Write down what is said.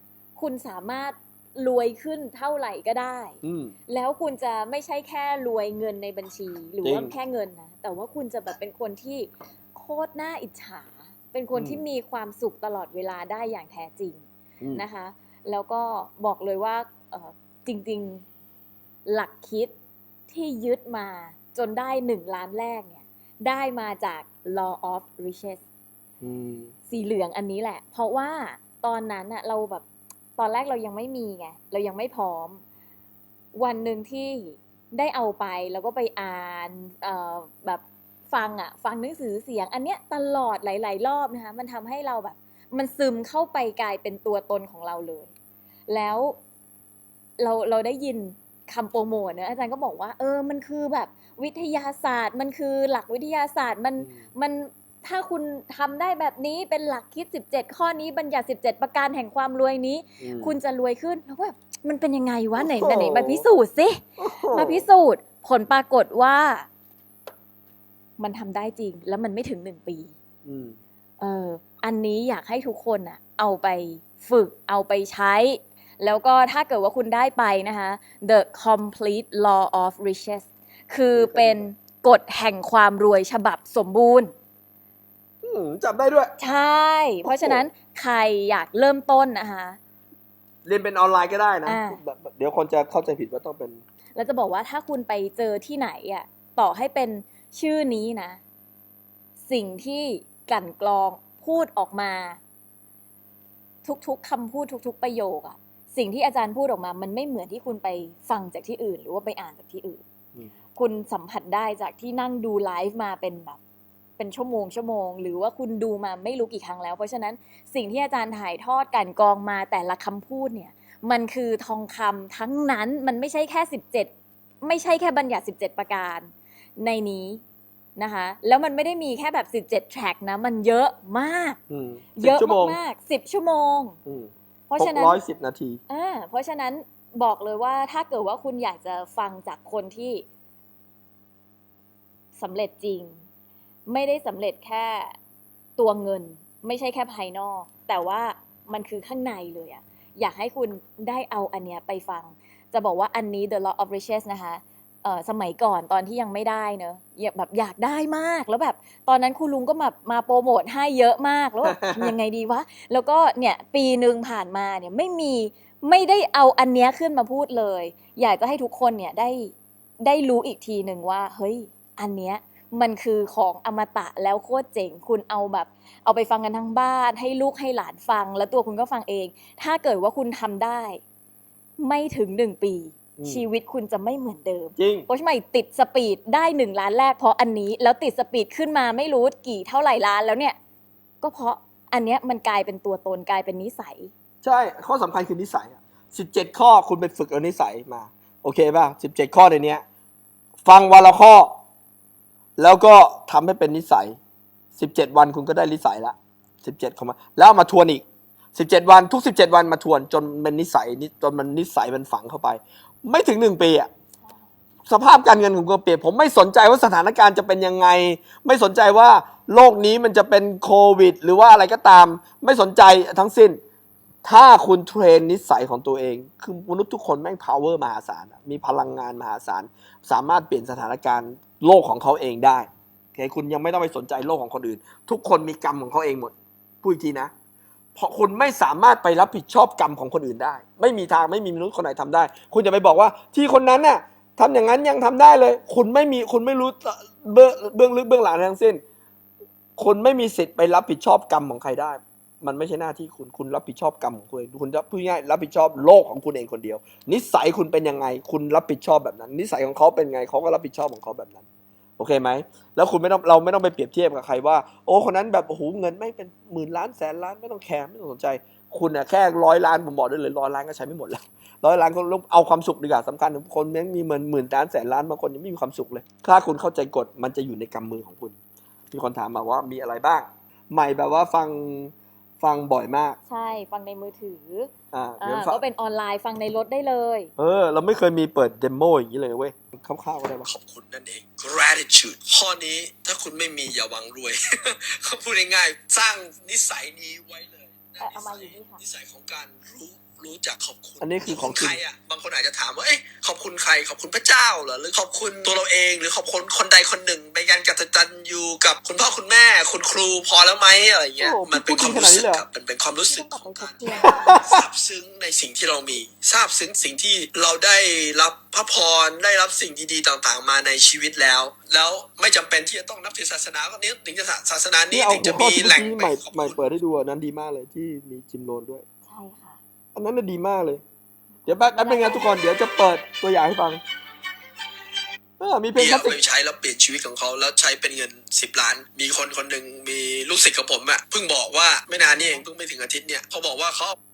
คุณสามารถรวยขึ้นเท่าไหร่ก็ได้อืมแล้วคุณจะไม่ใช่แค่รวยเงินในบัญชี หรือว่าจริงแค่เงินนะ แต่ว่าคุณจะแบบเป็นคนที่โคตรน่าอิจฉา เป็นคนอืมที่มีความสุขตลอดเวลาได้อย่างแท้จริงอืมนะคะ แล้วก็บอกเลยว่าเอ่อจริงๆหลักคิดที่ยึดมาจนได้หนึ่งล้านแรกเนี่ย ได้มาจาก law of riches อืมสีเหลืองอันนี้แหละ เพราะว่าตอนนั้นอะเราแบบตอนแรกเรายังไม่มีไงเรายังไม่พร้อม วันหนึ่งที่ได้เอาไปแล้วก็ไปอ่านเอ่อแบบ ฟังอะฟังหนังสือเสียง อันเนี้ยตลอดหลาย ๆ รอบนะคะมันทำให้เราแบบ มันซึมเข้าไปกลายเป็นตัวตนของเราเลย แล้วเราเราได้ยินคำโปรโมทเนอะอาจารย์ก็บอกว่า เออมันคือแบบวิทยาศาสตร์ มันคือหลักวิทยาศาสตร์มันอืมมันถ้าคุณทำได้แบบนี้เป็นหลักคิด 17 ข้อนี้บัญญัติ 17 ประการแห่งความรวยนี้อืมคุณจะรวยขึ้นแล้วก็แบบมันเป็นยังไงวะไหนโอ้โหไหนมาพิสูจน์สิมาพิสูจน์ผลปรากฏว่า มันทำได้จริง แล้วมันไม่ถึงหนึ่งปีอืมเอออันนี้อยากให้ทุกคนอะเอาไปฝึกเอาไปใช้ แล้วก็ถ้าเกิดว่าคุณได้ไปนะคะ the complete law of riches คือเป็นกฎแห่งความรวยฉบับสมบูรณ์อืมจับได้ด้วย ใช่ เพราะฉะนั้นใครอยากเริ่มต้นนะคะเรียนเป็นออนไลน์ก็ได้นะอ่าแบบเดี๋ยวคนจะเข้าใจผิดว่าต้องเป็น แล้วจะบอกว่าถ้าคุณไปเจอที่ไหนอะต่อให้เป็น ชื่อนี้นะ สิ่งที่กลั่นกรองพูดออกมา ทุกๆคำพูดทุก ๆ ประโยคอะสิ่งที่อาจารย์พูดออกมา มันไม่เหมือนที่คุณไปฟังจากที่อื่น หรือว่าไปอ่านจากที่อื่นอืมคุณสัมผัสได้จากที่นั่งดูไลฟ์มาเป็นแบบ เป็นชั่วโมงชั่วโมง หรือว่าคุณดูมาไม่รู้กี่ครั้งแล้ว เพราะฉะนั้นสิ่งที่อาจารย์ถ่ายทอดกลั่นกรองมาแต่ละคำพูดเนี่ย มันคือทองคำทั้งนั้นมันไม่ใช่แค่ 17 ไม่ใช่แค่บัญญัติ 17 ประการ ในนี้นะคะแล้วมันไม่ได้มีแค่แบบ 17 แทร็กนะ มันเยอะมากอืมเยอะชั่วโมงมากๆ10 ชั่วโมงอืมเพราะหฉะกนั้นร้อยสิบนาทีอ่าเพราะฉะนั้นบอกเลยว่าถ้าเกิดว่าคุณอยากจะฟังจากคนที่สำเร็จจริง ไม่ได้สำเร็จแค่ตัวเงิน ไม่ใช่แค่ภายนอก แต่ว่ามันคือข้างในเลยอะอยากให้คุณได้เอาอันเนี้ยไปฟัง จะบอกว่าอันนี้ The Law of Riches นะคะเอ่อ สมัยก่อนตอนที่ยังไม่ได้เนอะอยากแบบอยากได้มากแล้วแบบตอนนั้นคุณลุงก็มามาโปรโมทให้เยอะมากแล้วแบบยังไงดีวะแล้วก็เนี่ยปีหนึ่งผ่านมาเนี่ยไม่มีไม่ได้เอาอันเนี้ยขึ้นมาพูดเลย อยากจะให้ทุกคนเนี่ยได้ได้รู้อีกทีหนึ่งว่า เฮ้ย อันเนี้ยมันคือของอมตะแล้วโคตรเจ๋งคุณเอาแบบ เอาไปฟังกันทั้งบ้าน ให้ลูกให้หลานฟัง แล้วตัวคุณก็ฟังเอง ถ้าเกิดว่าคุณทำได้ ไม่ถึงหนึ่งปีอืม ชีวิตคุณจะไม่เหมือนเดิมจริงโค้ชใหม่ติดสปีดได้หนึ่งล้านแรกเพราะอันนี้ แล้วติดสปีดขึ้นมาไม่รู้กี่เท่าไหร่ล้านแล้วเนี่ย ก็เพราะอันเนี้ยมันกลายเป็นตัวตนกลายเป็นนิสัย ใช่ข้อสำคัญคือนิสัยสิบเจ็ดข้อคุณไปฝึกเอานิสัยมา โอเคป่ะสิบเจ็ดข้อในเนี้ยฟังวันละข้อ แล้วก็ทำให้เป็นนิสัยสิบเจ็ดวันคุณก็ได้นิสัยละสิบเจ็ดเข้ามาแล้วเอามาทวนอีก สิบเจ็ดวันทุกสิบเจ็ดวันมาทวนจนเป็นนิสัยนิจนมันนิสัยมันฝังเข้าไป ไม่ถึงหนึ่งปีอะสภาพการเงินของคุณเปลี่ยนผมไม่สนใจว่าสถานการณ์จะเป็นยังไง ไม่สนใจว่าโลกนี้มันจะเป็นโควิด หรือว่าอะไรก็ตาม ไม่สนใจทั้งสิ้น ถ้าคุณเทรนนิสัยของตัวเอง คือมนุษย์ทุกคนแม่ง power มหาศาลมีพลังงานมหาศาลสามารถเปลี่ยนสถานการณ์โลกของเขาเองได้โอเคคุณยังไม่ต้องไปสนใจโลกของคนอื่น ทุกคนมีกรรมของเขาเองหมดพูดอีกทีนะ เพราะคุณไม่สามารถไปรับผิดชอบกรรมของคนอื่นได้ ไม่มีทางไม่มีมนุษย์คนไหนทำได้ คุณจะไปบอกว่าที่คนนั้นน่ะทำอย่างนั้นยังทำได้เลย คุณไม่มีคุณไม่รู้เบื้องลึกเบื้องหลังทั้งสิ้น คุณไม่มีสิทธิ์ไปรับผิดชอบกรรมของใครได้ มันไม่ใช่หน้าที่คุณคุณรับผิดชอบกรรมของคุณเองคุณรับพูดง่ายรับผิดชอบโลกของคุณเองคนเดียว นิสัยคุณเป็นยังไง คุณรับผิดชอบแบบนั้น นิสัยของเขาเป็นไงเขาก็รับผิดชอบของเขาแบบนั้น โอเคไหมแล้วคุณไม่ต้องเราไม่ต้องไปเปรียบเทียบกับใครว่า โอ้คนนั้นแบบโอ้โหเงินไม่เป็นหมื่นล้านแสนล้านไม่ต้องแคร์ไม่ต้องสนใจ คุณอะแค่ร้อยล้านผมบอกได้เลยร้อยล้านก็ใช้ไม่หมดแล้วร้อยล้านก็เอาความสุขดีกว่าสำคัญคนแม่งมีเงินหมื่นล้านแสนล้านบางคนยังไม่มีความสุขเลย ถ้าคุณเข้าใจกฎมันจะอยู่ในกำมือของคุณมีคนถามมาว่ามีอะไรบ้าง ใหม่แบบว่าฟัง ฟังบ่อยมาก ใช่ฟังในมือถืออ่าอ่าเดี๋ยวฟังก็เป็นออนไลน์ฟังในรถได้เลย เออ เราไม่เคยมีเปิดเดโมอย่างนี้เลยเว้ยคร่าวๆก็ได้ปะขอบคุณนั่นเอง gratitude ข้อนี้ถ้าคุณไม่มีอย่าหวังรวย เขาพูดง่ายๆสร้างนิสัยนี้ไว้เลยนะเอามาอยู่นี่ค่ะ นิสัยของการรู้ รู้จักขอบคุณอันนี้คือของจริง ใครอะบางคนอาจจะถามว่าเอ๊ะขอบคุณใคร ขอบคุณพระเจ้าเหรอหรือขอบคุณตัวเราเอง หรือขอบคุณคนใดคนหนึ่งไปการกตัญญูกับคุณพ่อคุณแม่ คุณครูพอแล้วไหมอะไรเงี้ยโอ้มันเป็นความพูดดีขนาดนี้รู้สึกเลยเหรอ ครับมันเป็นความรู้สึกต้องของไปการทบทวนซาบซึ้งในสิ่งที่เรามีซาบซึ้งสิ่งที่เราได้รับพระพรได้รับสิ่งดีๆต่างๆ มาในชีวิตแล้ว แล้วไม่จำเป็นที่จะต้องนับถือศาสนาก็นี้ถึงจะศาสนานี้ที่เอาถึงหัจะวข้อมีที่แหล่งที่ใหม่ขอบใหม่คุณเปิดให้ดูอันนั้นดีมากเลยที่มีจิมโรนด้วยใช่ค่ะ อันนั้นน่ะดีมากเลย เดี๋ยวแป๊บแป๊บนึงนะทุกคนเดี๋ยวจะเปิดตัวอย่างให้ฟังเออมีเพลงที่คลาสเอาสิไปกใช้แล้วเปลี่ยนชีวิตของเขาแล้วใช้เป็นเงินสิบล้าน มีคนคนหนึ่งมีลูกศิษย์ของผมอะเพิ่งบอกว่าไม่นานนี้เองเพิ่งไม่ถึงอาทิตย์เนี่ยเขาบอกว่าเขา